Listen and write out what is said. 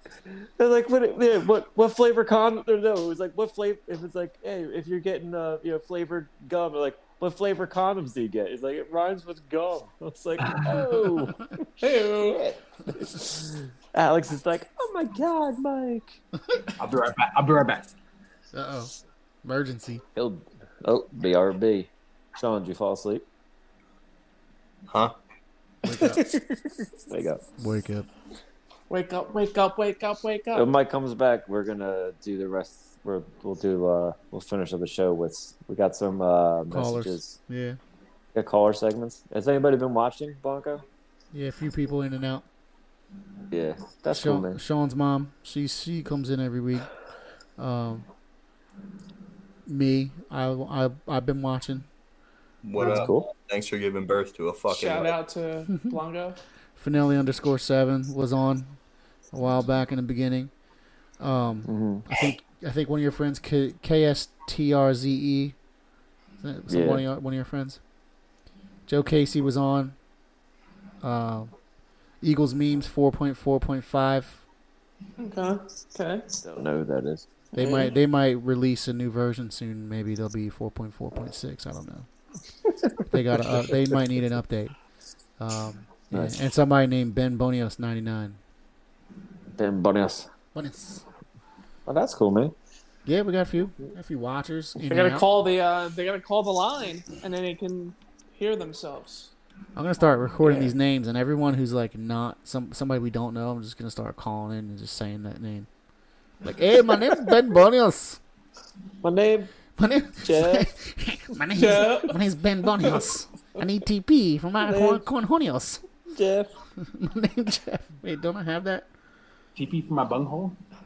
They're like, what, yeah, what, what flavor con? Or no, it was like, what flavor? It was like, hey, if you're getting, uh, you know, flavored gum, they're like, what flavor condoms do you get? It's like, it rhymes with gum. I was like, oh. ew. Alex is like, oh my God, Mike. I'll be right back. I'll be right back. Uh oh. Emergency. He'll, oh, BRB. Sean, did you fall asleep? Huh? Wake up. There you go. Wake up. Wake up! Wake up! Wake up! Wake When up! Mike comes back, we're gonna do the rest. We're, we'll do. Uh, we'll finish up the show with. We got some uh, Callers. messages. Yeah. Got caller segments. Has anybody been watching Blanco? Yeah, a few people in and out. Yeah, that's cool, Sean, man. Sean's mom. She she comes in every week. Um, me. I I I've been watching. What That's uh, up? cool. Thanks for giving birth to a fucking. Shout out to Blanco. Finelli underscore seven was on a while back in the beginning. Um, Mm-hmm. I think I think one of your friends K S T R Z E. Is that some- Yeah. one of your one of your friends? Joe Casey was on. Um, Eagles memes four point four point five. Okay. Okay. Don't know who that is. They might they might release a new version soon. Maybe they'll be four point four point six. I don't know. they got uh, they might need an update. Um, yeah, Nice. And somebody named Ben Bonios ninety nine. Ben Bonias. Bonios. Well, that's cool, man. Yeah, we got a few got a few watchers. in They and gotta out. call the uh, they gotta call the line, and then they can hear themselves. I'm gonna start recording Yeah. these names, and everyone who's like not some somebody we don't know, I'm just gonna start calling in and just saying that name. Like, hey, my name's Ben Bonios. My name. My name, Jeff. my name's Jeff. my name's Ben Bonios. I need TP from my corn cornhonios. Jeff. My name Jeff. Wait, don't I have that? TP for my bunghole?